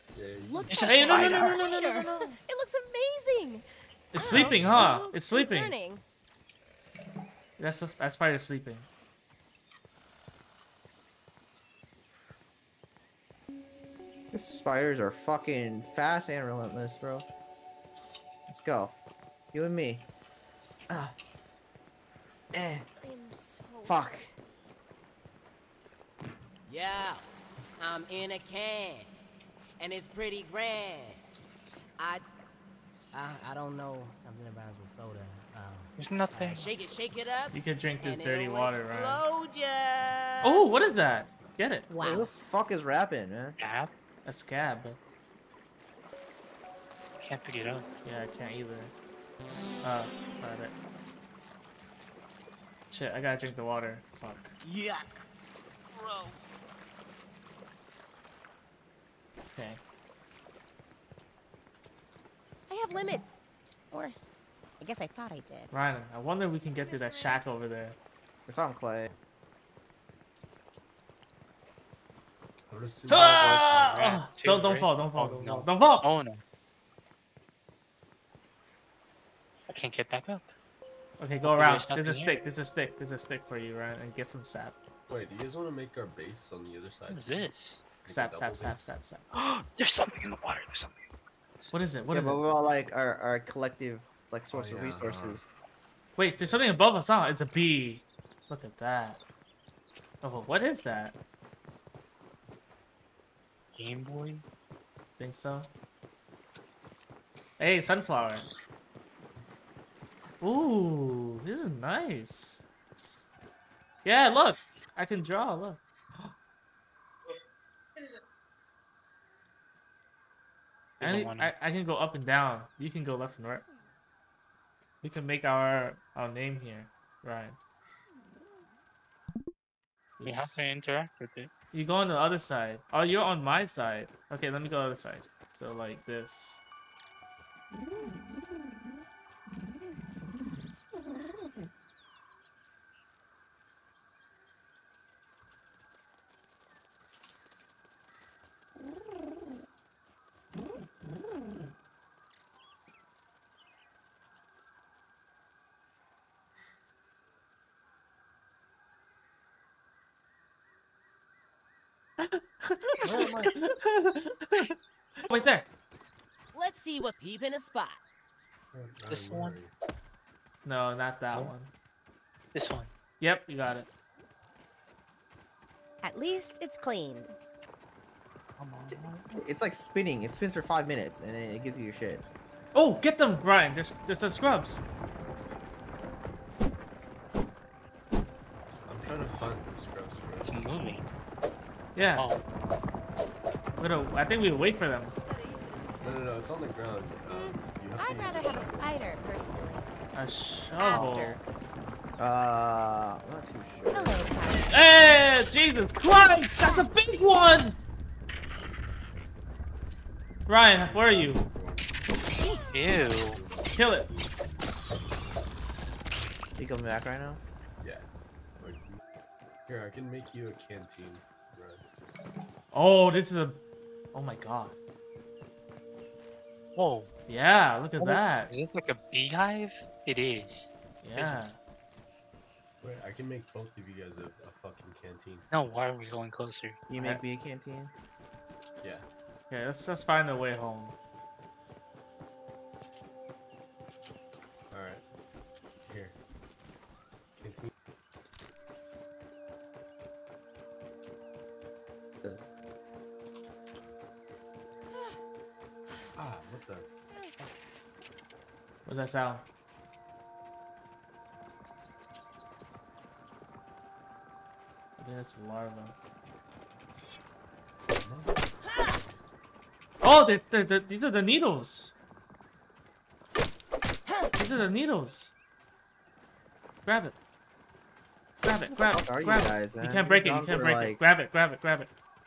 Look at a Hey, no, no, spider. no, no, no, no, no, no. It looks amazing. It's Oh, sleeping, huh? a little It's sleeping. Concerning. That's the, that spider's sleeping. These spiders are fucking fast and relentless, bro. Let's go. You and me. Ah. Eh. I'm so Fuck. thirsty. Yeah, I'm in a can, and it's pretty grand. I, I, I don't know something about it with soda. Um, There's uh, nothing. shake it, shake it up. You could drink this dirty it'll water, Ryan. explode. Oh, what is that? Get it. Who the fuck is rapping, man? Yeah, A scab. can't pick it up. Yeah, I can't either. Oh, got it. Shit, I gotta drink the water. Fuck. Yuck. Gross. Okay. I have limits. Or, I guess I thought I did. Ryan, I wonder if we can get to that shack over there. I found clay. I would assume Ah! Oh, too, don't don't right? fall, don't fall, Oh, don't, no. fall, don't fall. Oh no. I can't get back up. Okay, go Okay, around. there's There's a stick. There's a stick. There's a stick for you, Ryan, and get some sap. Wait, do you guys want to make our base on the other side? What is this? Make a Sap, sap, sap, sap, sap. There's something in the water. There's something. What is it? What yeah, is but it? we're all like our, our collective like oh, source yeah, of resources. Wait, there's something above us, huh? It's a bee. Look at that. Oh, what is that? Game Boy. Think so? Hey, sunflower. Ooh, this is nice. Yeah, look. I can draw, look. I, a need- one. I, I can go up and down. You can go left and right. We can make our our name here, Ryan. We have to interact with it. You go on the other side. Oh, you're on my side. Okay, let me go the other side. So like this. Wait there. Let's see what's peeping a spot. This one? No, not that Oh. one. This one. Yep, you got it. At least it's clean. Come on. It's like spinning. It spins for five minutes and then it gives you your shit. Oh, get them, Ryan. There's there's the scrubs. I'm trying to find some scrubs for It's us. moving. Yeah. Oh, We're gonna, I think we wait for them. No, no, no, it's on the ground. Um, you have I'd rather have a spider, personally. A shovel. After. Uh, I'm not too sure. Hello, Patty. Hey, Jesus Christ! That's a big one. Ryan, where are you? ew. Kill it. You coming back right now? Yeah. Here, I can make you a canteen. Ryan. Oh, this is a. Oh my God. Whoa. Yeah, look at Is that. this like a beehive? It is. Yeah. Wait, I can make both of you guys a, a fucking canteen. No, why are we going closer? You make me a canteen? Yeah. Okay, let's just find a way home. What does that sound? I think that's larva. Oh, they, they, they, these are the needles. These are the needles. Grab it. Grab it, grab it, grab it. You, guys, you can't break You're it, you can't break like... it. Grab it, grab it, grab it.